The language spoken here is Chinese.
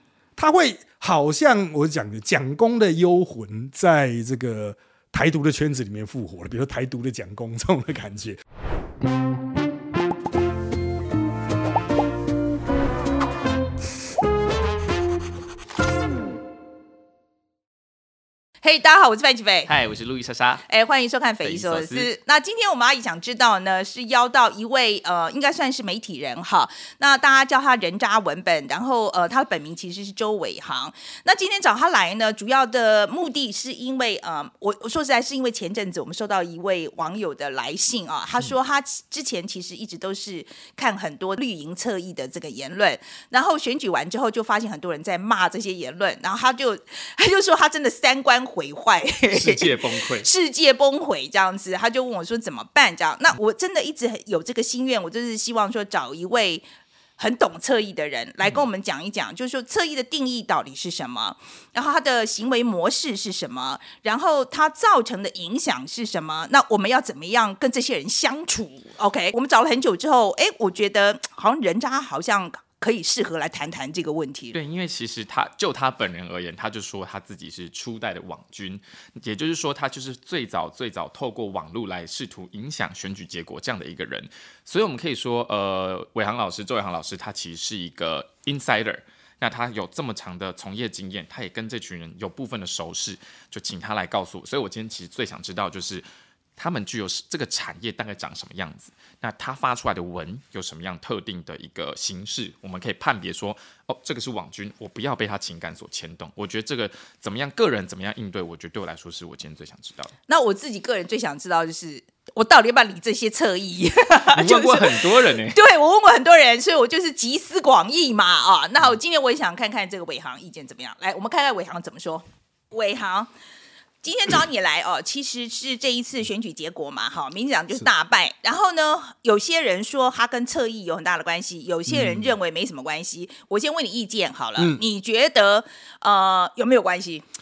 他会好像我讲的蒋公的幽魂，在这个台独的圈子里面复活了，比如台独的蒋公这种的感觉。嘿，大家好，我是范吉飞。嗨，我是路易莎莎。哎，欢迎收看《匪夷所思》。那今天我们阿姨想知道呢，是邀到一位呃，应该算是媒体人哈。那大家叫他人渣文本，然后呃，他的本名其实是周伟航。那今天找他来呢，主要的目的是因为呃，我我说实在是因为前阵子我们收到一位网友的来信啊，他说他之前其实一直都是看很多绿营侧翼的这个言论，然后选举完之后就发现很多人在骂这些言论，然后他就 他就说他真的三观。毁坏，世界崩溃，世界崩溃这样子，他就问我说怎么办？这样，那我真的一直有这个心愿，我就是希望说找一位很懂侧翼的人来跟我们讲一讲，就是说侧翼的定义到底是什么，然后他的行为模式是什么，然后他造成的影响是什么？那我们要怎么样跟这些人相处？OK，我们找了很久之后，哎，我觉得好像人渣好像。可以适合来谈谈这个问题。对，因为其实他就他本人而言，他就说他自己是初代的网军，也就是说他就是最早最早透过网络来试图影响选举结果这样的一个人。所以我们可以说，呃，伟航老师、周伟航老师，他其实是一个 insider。那他有这么长的从业经验，他也跟这群人有部分的熟识，就请他来告诉我。所以我今天其实最想知道就是。他们具有这个产业大概长什么样子？那他发出来的文有什么样特定的一个形式？我们可以判别说，哦，这个是网军，我不要被他情感所牵动。我觉得这个怎么样，个人怎么样应对，我觉得对我来说是我今天最想知道的。那我自己个人最想知道就是，我到底要不要理这些侧翼？你问过很多人呢？对我问过很多人，所以我就是集思广益嘛啊。那我今天我也想看看这个伟航意见怎么样。来，我们看看伟航怎么说。伟航。今天找你来哦，其实是这一次选举结果嘛，哈，民进党就是大败。然后呢，有些人说他跟侧翼有很大的关系，有些人认为没什么关系。我先问你意见好了，你觉得呃有没有关系？